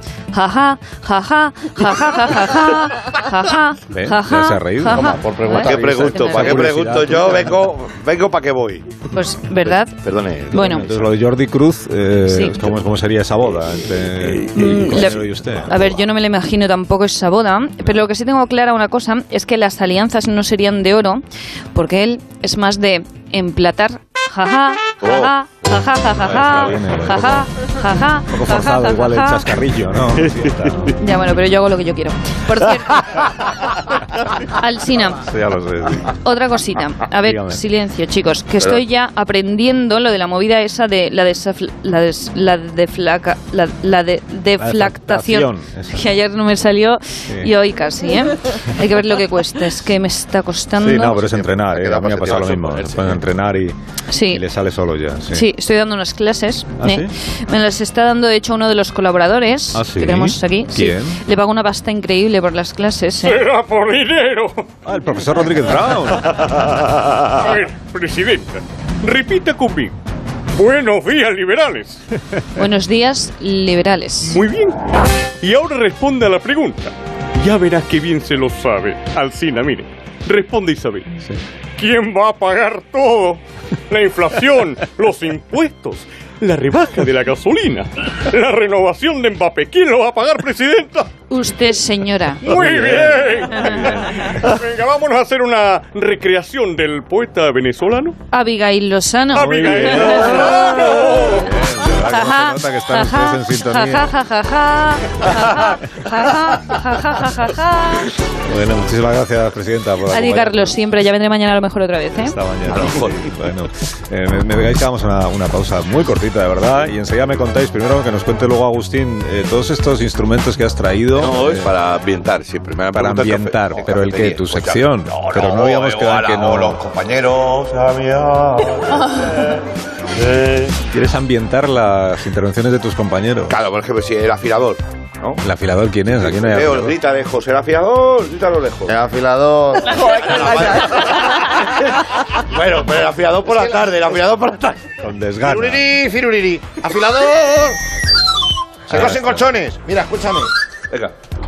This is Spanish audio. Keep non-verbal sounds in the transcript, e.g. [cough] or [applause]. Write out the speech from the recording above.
Jaja, jaja, jaja, jaja, jaja, ¿Ve? jaja, Ya se ha reído. jaja. Toma, por ¿Para preguntar. qué Esa- pregunto? esa ¿Para qué curiosidad pregunto? tuya. Yo vengo, vengo para qué voy. [laughs] Pues, ¿verdad? Perdone. Bueno. Entonces, lo de Jordi Cruz, eh, Sí. ¿cómo, cómo sería esa boda entre Mm, el compañero le- y usted? [laughs] A ver, yo no me la imagino tampoco esa boda, pero lo que sí tengo clara una cosa es que las alianzas no serían de oro, porque él es más de emplatar. Jaja, jaja, Oh. jaja, jaja, Está bien, eh, jaja, jaja, jaja, Un poco jaja, forzado jaja, igual el jaja. chascarrillo, ¿no? Sí, está. Ya bueno, pero yo hago lo que yo quiero. Por cierto, [laughs] Alsina, Sí, ya lo sé, sí. Otra cosita. A ver, Dígame. silencio, chicos. Que estoy ya aprendiendo lo de la movida esa de la desaf- la des- la deflaca- la, la de deflactación. deflactación, esa. que ayer no me salió y hoy casi, [laughs] ¿eh? Hay que ver lo que cuesta. Es que me está costando. Sí, no, pero es entrenar, Se ¿eh? queda A mí me ha pasado lo bastante mismo. tiempo, Se pueden entrenar y, Sí. y le sale solo ya. Sí. Sí, estoy dando unas clases. ¿Ah, ¿eh? Me las está dando, de hecho, uno de los colaboradores ¿Ah, sí? que tenemos aquí. Sí. ¿Quién? Le pago una pasta increíble por las clases. [laughs] ¿eh? Era por dinero. Ah, el profesor Rodríguez Brown. [laughs] A ver, presidenta, repita conmigo. Buenos días, liberales. Buenos días, liberales. Muy bien. Y ahora responde a la pregunta. Ya verás que bien se lo sabe. Alcina, mire. Responde Isabel. ¿Quién va a pagar todo? La [laughs] inflación, los impuestos, la rebaja de la gasolina, la renovación de Mbappé. ¿Quién lo va a pagar, presidenta? Usted, señora. Muy bien. Venga, vámonos a hacer una recreación del poeta venezolano. Abigail Lozano. Abigail Lozano. Jaja, nota que están ustedes en sintonía. Bueno, muchísimas gracias, presidenta. Por A ti, acompañarnos. Carlos, siempre. Ya vendré mañana a lo mejor otra vez, ¿eh? Esta mañana. Bueno, eh, me, me pegáis que hagamos una, una pausa muy cortita, de verdad. Y enseguida me contáis, primero que nos cuente luego Agustín, eh, todos estos instrumentos que has traído. No, es eh, para ambientar siempre. Me Para pregunta el ambientar, café- pero el qué, cafetería. tu Pues ya. sección. Pero no habíamos eh, quedado hola, que no. o Los compañeros, amigos. eh, eh. ¿Quieres ambientar las intervenciones de tus compañeros? Claro, por ejemplo, si el afilador. ¿no? ¿El afilador quién es? Aquí no hay Leo, afilador. grita lejos. El afilador, grita lo lejos. [laughs] El [laughs] afilador. bueno, pero el afilador por la tarde, el afilador por la tarde. Con desgana. Firuliri, firuliri. Afilador. Se Ahí cosen está. colchones. Mira, escúchame. Venga.